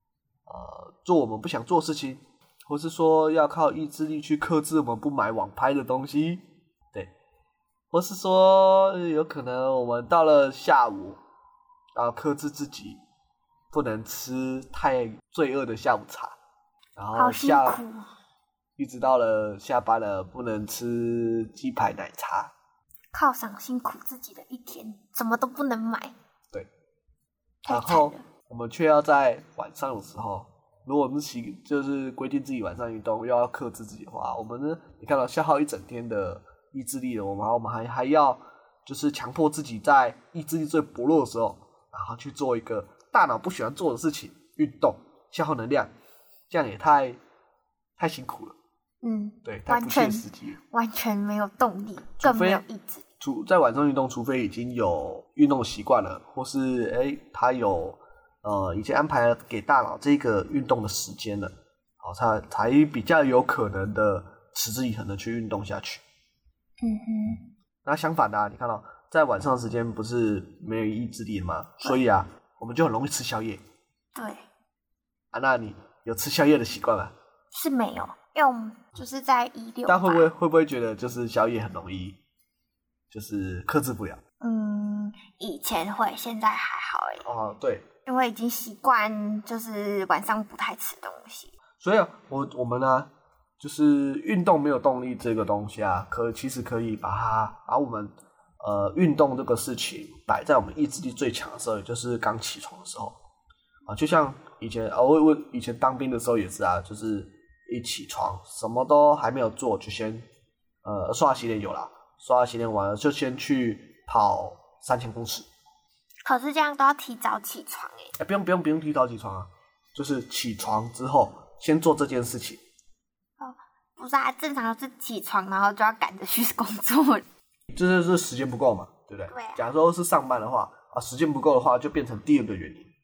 呃做我们不想做的事情，或是说要靠意志力去克制我们不买网拍的东西。对，或是说有可能我们到了下午，然后克制自己不能吃太罪恶的下午茶，然后好辛下苦哦一直到了下班了不能吃鸡排奶茶，犒赏辛苦自己的一天，什么都不能买，对，太然惨后了。我们却要在晚上的时候，如果我们习就是规定自己晚上运动，又要克制自己的话，我们呢，你看到消耗一整天的意志力了，我们还我们还还要就是强迫自己在意志力最薄弱的时候，然后去做一个大脑不喜欢做的事情，运动消耗能量，这样也太太辛苦了，嗯，对，太完不全切实际了。完全没有动力，除更非没有意志。除在晚上运动，除非已经有运动习惯了，或是哎、诶他有呃已经安排了给大脑这个运动的时间了，好才才比较有可能的持之以恒的去运动下去。嗯哼，那相反的、啊，你看到在晚上的时间不是没有意志力的吗？所以啊，我们就很容易吃宵夜对，啊。那你有吃宵夜的习惯吗？是没有，因为我们就是在一六。大家会不会会不会觉得就是宵夜很容易就是克制不了？嗯，以前会，现在还好哎，哦，对，因为已经习惯就是晚上不太吃东西。所以啊，我我们呢、就是运动没有动力这个东西啊，可其实可以把它把我们呃运动这个事情摆在我们意志力最强的时候，也就是刚起床的时候啊，就像以前啊，我我以前当兵的时候也是啊，就是一起床什么都还没有做，就先呃刷牙洗脸有啦，刷牙洗脸完了就先去跑三千公尺，可是这样都要提早起床哎、哎、不用不用不用提早起床啊，就是起床之后先做这件事情。不是啊，正常是起床然后就要赶着去工作了。就是是时间不够嘛，对不对？对啊假如说是上班的话啊，时间不够的话，就变成第二个原因。